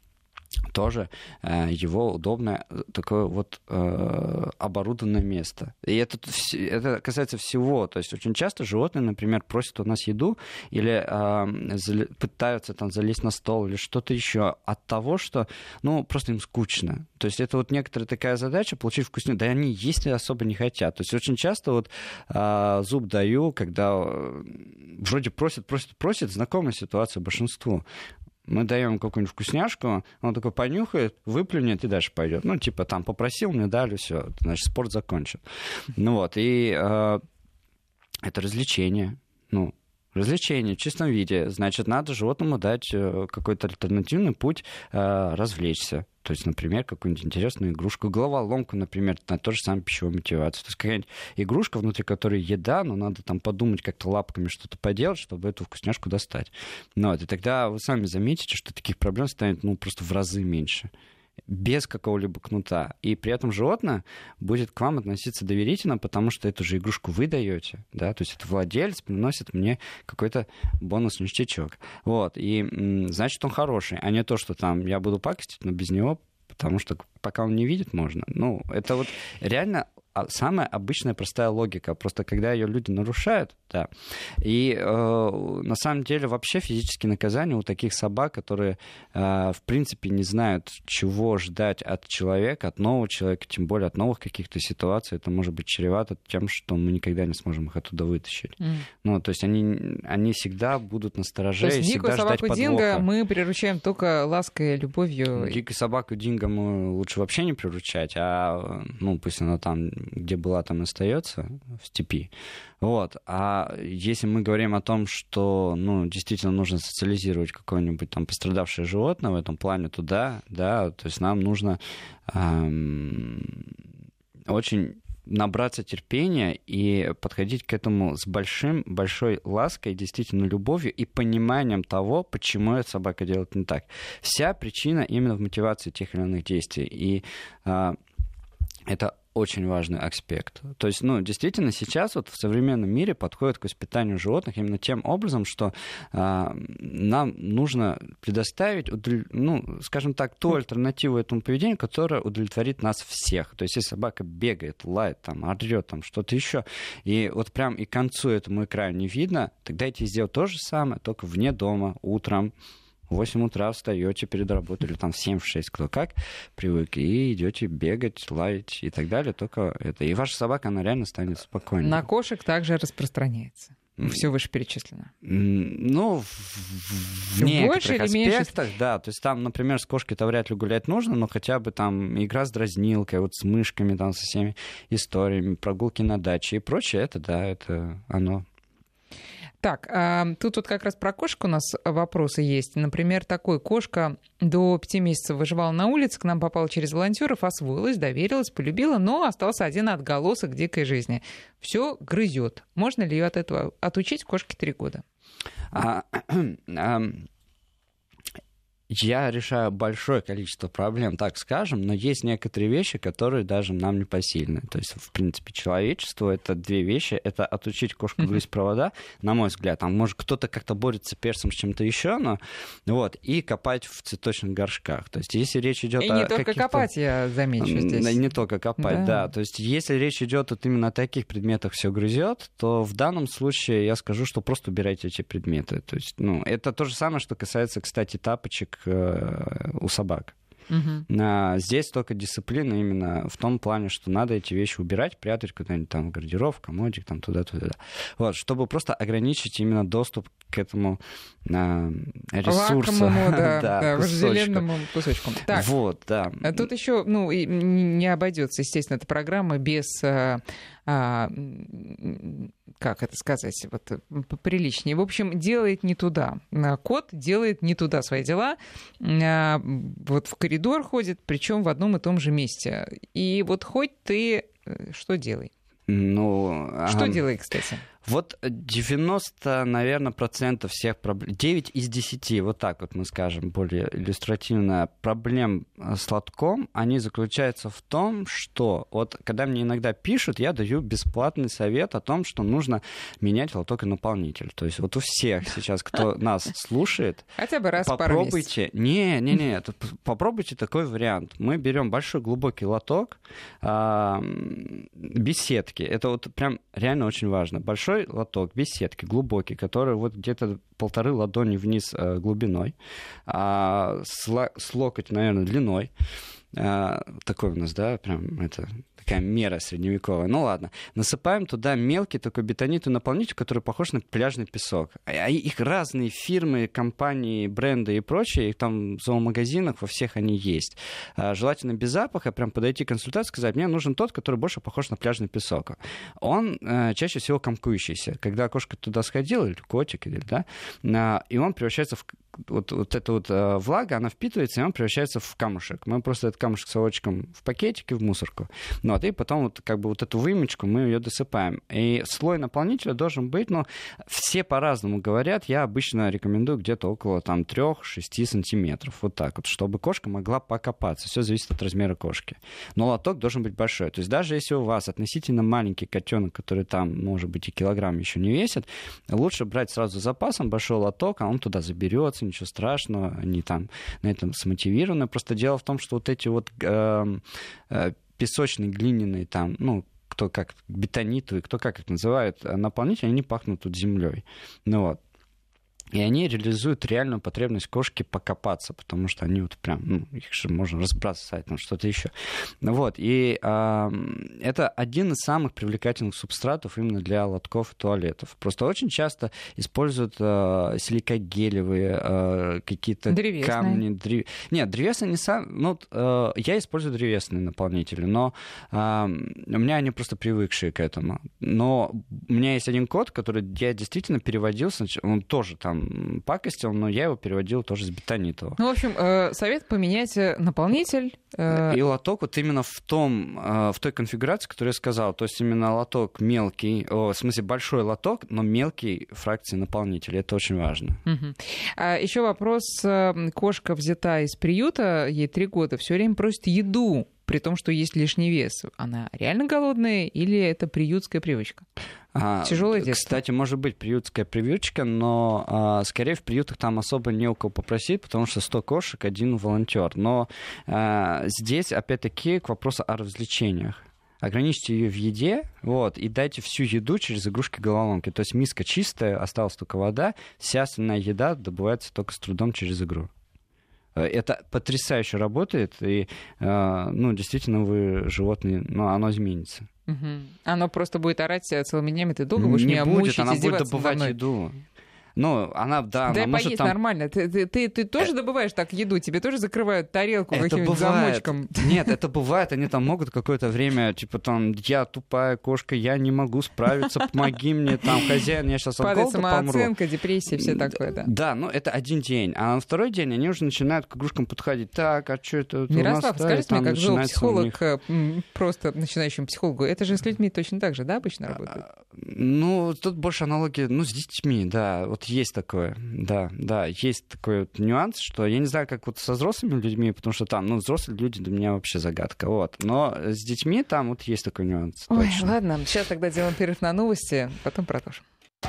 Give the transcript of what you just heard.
тоже э, его удобное э, такое вот э, оборудованное место. И это, это касается всего. То есть очень часто животные, например, просят у нас еду или э, пытаются там залезть на стол или что-то еще от того, что ну, просто им скучно. То есть это вот некоторая такая задача получить вкуснее. Да они есть особо не хотят. То есть очень часто вот э, зуб даю, когда э, вроде просят, просят, просят, знакомая ситуация большинству Мы даем какую-нибудь вкусняшку, он такой понюхает, выплюнет и дальше пойдет. Ну, типа, там попросил, мне дали, все, значит, спорт закончен. Ну вот, и э, это развлечение. Ну, развлечение в чистом виде. Значит, надо животному дать э, какой-то альтернативный путь э, развлечься. То есть, например, какую-нибудь интересную игрушку, головоломку, например, на то же самое пищевую мотивацию. То есть какая-нибудь игрушка, внутри которой еда, но надо там подумать как-то лапками что-то поделать, чтобы эту вкусняшку достать. Ну, вот, и тогда вы сами заметите, что таких проблем станет ну, просто в разы меньше без какого-либо кнута. И при этом животное будет к вам относиться доверительно, потому что эту же игрушку вы даете, да, то есть это владелец приносит мне какой-то бонусный ништячок. Вот, и значит, он хороший, а не то, что там я буду пакостить, но без него потому что пока он не видит, можно. Ну, это вот реально самая обычная простая логика. Просто когда ее люди нарушают, да. И э, на самом деле вообще физические наказания у таких собак, которые э, в принципе не знают, чего ждать от человека, от нового человека, тем более от новых каких-то ситуаций, это может быть чревато тем, что мы никогда не сможем их оттуда вытащить. Mm. Ну, то есть они, они всегда будут на стороже то есть и всегда ждать подвоха. Динго мы приручаем только лаской, любовью. Дикую собаку Динго мы лучше вообще не приручать, а ну пусть она там, где была, там остается в степи. Вот. А если мы говорим о том, что ну, действительно нужно социализировать какое-нибудь там пострадавшее животное в этом плане, то да, да, то есть нам нужно эм, очень набраться терпения и подходить к этому с большим, большой лаской, действительно любовью и пониманием того, почему эта собака делает не так. Вся причина именно в мотивации тех или иных действий. И э, это очень важный аспект. То есть, ну, действительно, сейчас вот в современном мире подходят к воспитанию животных именно тем образом, что э, нам нужно предоставить, ну, скажем так, ту альтернативу этому поведению, которая удовлетворит нас всех. То есть, если собака бегает, лает, там, орет, там, что-то еще, и вот прям и к концу этому экрану не видно, тогда эти сделать то же самое, только вне дома, утром, в 8 утра встаете перед работой, или там в 7, в 6, кто как привык, и идете бегать, лаять и так далее, только это. И ваша собака, она реально станет спокойной. На кошек также распространяется. Все вышеперечислено. Ну, в, в некоторых аспектах, меньше? да. То есть там, например, с кошкой-то вряд ли гулять нужно, но хотя бы там игра с дразнилкой, вот с мышками, там, со всеми историями, прогулки на даче и прочее, это, да, это оно так, тут вот как раз про кошек у нас вопросы есть. Например, такой кошка до пяти месяцев выживала на улице, к нам попала через волонтеров, освоилась, доверилась, полюбила, но остался один отголосок дикой жизни. Все грызет. Можно ли ее от этого отучить кошке три года? А, а, я решаю большое количество проблем, так скажем, но есть некоторые вещи, которые даже нам не посильны. То есть, в принципе, человечество — это две вещи. Это отучить кошку грызть провода, на мой взгляд. Там, может, кто-то как-то борется перцем с чем-то еще, но... Вот, и копать в цветочных горшках. То есть, если речь идет и о не только копать, я замечу здесь. Не только копать, да. да. То есть, если речь идет вот именно о таких предметах все грызет, то в данном случае я скажу, что просто убирайте эти предметы. То есть, ну, это то же самое, что касается, кстати, тапочек у собак. Угу. Здесь только дисциплина именно в том плане, что надо эти вещи убирать, прятать куда-нибудь там в гардероб, в комодик, там туда-туда. Вот, чтобы просто ограничить именно доступ к этому а, ресурсу. Лакомому, да, да, да вожделенному кусочку. Так, вот, да. А тут еще, ну, не обойдется, естественно, эта программа без а, как это сказать, вот приличнее. В общем, делает не туда. Кот делает не туда свои дела. А, вот в коридор ходит, причем в одном и том же месте. И вот хоть ты э, что делай. Ну, что а... делай, кстати? Вот 90, наверное, процентов всех проблем, 9 из 10, вот так вот мы скажем более иллюстративно, проблем э, с лотком, они заключаются в том, что вот когда мне иногда пишут, я даю бесплатный совет о том, что нужно менять лоток и наполнитель. То есть вот у всех сейчас, кто нас слушает, хотя бы раз попробуйте, не, не, не, попробуйте такой вариант. Мы берем большой глубокий лоток без сетки. Это вот прям реально очень важно. Большой большой лоток сетки, глубокий, который вот где-то полторы ладони вниз э, глубиной, а, с локоть, наверное, длиной. а, такой у нас, да, прям это такая мера средневековая. Ну ладно. Насыпаем туда мелкий такой бетонитный наполнитель, который похож на пляжный песок. А их разные фирмы, компании, бренды и прочее, их там в зоомагазинах во всех они есть. А, желательно без запаха, прям подойти к консультации, сказать, мне нужен тот, который больше похож на пляжный песок. Он э, чаще всего комкующийся. Когда кошка туда сходила, или котик, или, да, э, и он превращается в вот, вот эта вот э, влага, она впитывается, и он превращается в камушек. Мы просто этот камушек совочком в пакетике, в мусорку. Ну, вот, и потом вот, как бы вот эту вымечку мы ее досыпаем. И слой наполнителя должен быть, ну, все по-разному говорят. Я обычно рекомендую где-то около там 3-6 сантиметров. Вот так вот, чтобы кошка могла покопаться. Все зависит от размера кошки. Но лоток должен быть большой. То есть даже если у вас относительно маленький котенок, который там, может быть, и килограмм еще не весит, лучше брать сразу запасом большой лоток, а он туда заберется, ничего страшного, они там на этом смотивированы. Просто дело в том, что вот эти вот э, э, песочные, глиняные там, ну, кто как бетонитовые, кто как их называют, наполнители, они пахнут тут землей. Ну вот. И они реализуют реальную потребность кошки покопаться, потому что они вот прям, ну, их же можно разбрасывать, там что-то еще. Вот, и э, это один из самых привлекательных субстратов именно для лотков и туалетов. Просто очень часто используют э, силикогелевые э, какие-то камни. Древ... Нет, древесные не сам... Ну, э, я использую древесные наполнители, но э, у меня они просто привыкшие к этому. Но у меня есть один код, который я действительно переводил, он тоже там пакостил, но я его переводил тоже с бетонитового. Ну, в общем, э, совет поменять э, наполнитель. Э, и лоток вот именно в том, в той конфигурации, которую я сказал. То есть именно лоток мелкий, о, в смысле большой лоток, но мелкий фракции наполнителя. Это очень важно. Угу. А еще вопрос. Кошка взята из приюта, ей три года, все время просит еду при том, что есть лишний вес. Она реально голодная или это приютская привычка? А, Тяжелое детство. Кстати, может быть приютская привычка, но а, скорее в приютах там особо не у кого попросить, потому что 100 кошек, один волонтер. Но а, здесь, опять-таки, к вопросу о развлечениях ограничьте ее в еде, вот, и дайте всю еду через игрушки головоломки. То есть миска чистая, осталась только вода, вся остальная еда добывается только с трудом через игру. Э, это потрясающе работает, и, э, ну, действительно, вы животные, ну, оно изменится. Угу. Оно просто будет орать целыми днями, ты долго будешь не меня будет, мучить, она будет добывать еду. Ну, она, да, Дай она поесть может там... нормально. Ты, ты, ты, ты тоже э... добываешь так еду? Тебе тоже закрывают тарелку каким-нибудь замочком? Нет, это бывает. Они там могут какое-то время, типа там, я тупая кошка, я не могу справиться, помоги мне, там, хозяин, я сейчас от голода самооценка, депрессия, все такое, да. Да, ну это один день. А на второй день они уже начинают к игрушкам подходить. Так, а что это Мирослав, скажите мне, как жил психолог, э, просто начинающим психологу, это же с людьми точно так же, да, обычно работает? Ну, тут больше аналогии, ну, с детьми, да. Вот есть такое, да, да, есть такой вот нюанс, что я не знаю, как вот со взрослыми людьми, потому что там, ну, взрослые люди для меня вообще загадка, вот. Но с детьми там вот есть такой нюанс. Ой, точно. ладно, сейчас тогда делаем перерыв на новости, потом продолжим.